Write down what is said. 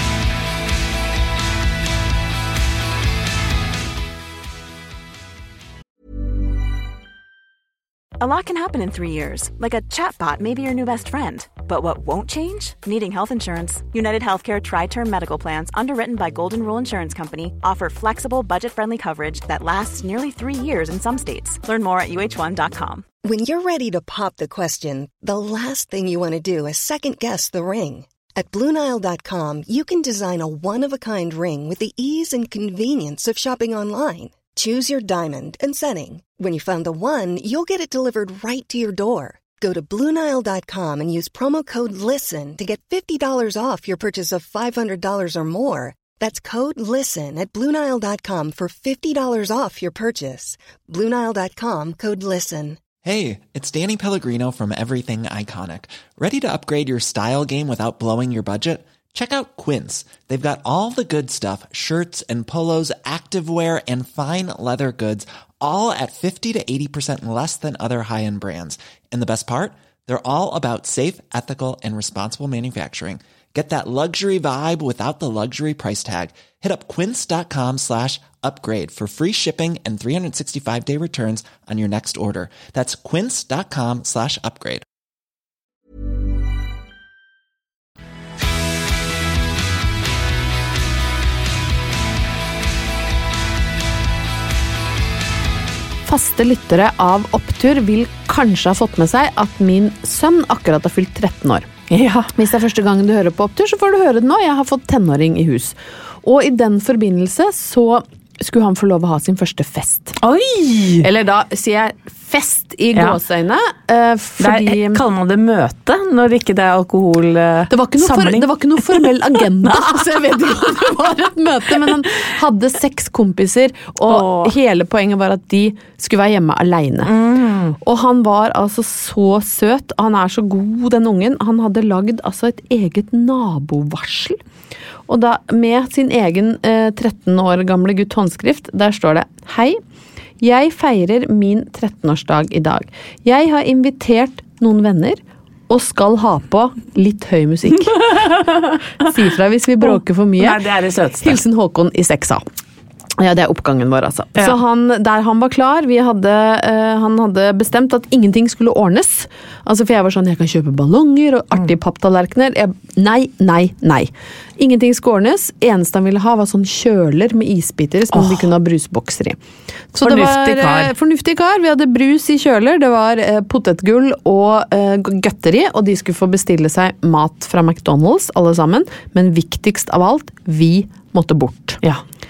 A lot can happen in three years, like a chatbot may be your new best friend. But what won't change? Needing health insurance. United Healthcare Tri Term Medical Plans, underwritten by Golden Rule Insurance Company, offer flexible, budget friendly coverage that lasts nearly three years in some states. Learn more at uh1.com. When you're ready to pop the question, the last thing you want to do is second guess the ring. At Bluenile.com, you can design a one of a kind ring with the ease and convenience of shopping online. Choose your diamond and setting. When you find the one, you'll get it delivered right to your door. Go to Bluenile.com and use promo code LISTEN to get $50 off your purchase of $500 or more. That's code LISTEN at Bluenile.com for $50 off your purchase. Bluenile.com code LISTEN. Hey, it's Danny Pellegrino from Everything Iconic. Ready to upgrade your style game without blowing your budget? Check out Quince. They've got all the good stuff shirts and polos, activewear, and fine leather goods, all at 50 to 80% less than other high end brands. And the best part? They're all about safe, ethical, and responsible manufacturing. Get that luxury vibe without the luxury price tag. Hit up quince.com slash upgrade for free shipping and 365 day returns on your next order. That's quince.com slash upgrade. Faste lyttere av Opptur vil kanskje ha fått med seg at min sønn akkurat har fylt 13 år. Ja. Hvis det er første gangen du hører på Opptur, så får du høre det nå. Jeg har fått tenåring i hus. Og i den forbindelse så skulle han få lov å ha sin første fest. Oi! Eller da sier jeg fest i Ja. gåseøyne, eh, fordi Der, kaller man det møte når ikke det er alkohol eh, det var, for, det var ikke noe formell agenda, så jeg vet ikke om det var et møte. Men han hadde seks kompiser, og Åh. hele poenget var at de skulle være hjemme aleine. Mm. Og han var altså så søt, han er så god, den ungen. Han hadde lagd altså et eget nabovarsel. Og da med sin egen eh, 13 år gamle gutt håndskrift, der står det Hei. Jeg feirer min 13-årsdag i dag. Jeg har invitert noen venner og skal ha på litt høy musikk. Si fra hvis vi bråker for mye. Nei, det er det søteste. Hilsen Håkon i 6A. Ja, det er oppgangen vår, altså. Ja. Så han, der han var klar, vi hadde, uh, han hadde bestemt at ingenting skulle ordnes. Altså, For jeg var sånn, jeg kan kjøpe ballonger og artige papptallerkener. Jeg- Nei, nei, nei. Ingenting skulle ordnes. Eneste han ville ha, var sånn kjøler med isbiter som vi kunne ha brusbokser i. Så det var, eh, Fornuftig kar. Vi hadde brus i kjøler, det var uh, potetgull og uh, godteri, og de skulle få bestille seg mat fra McDonald's, alle sammen. Men viktigst av alt, vi måtte bort. Ja.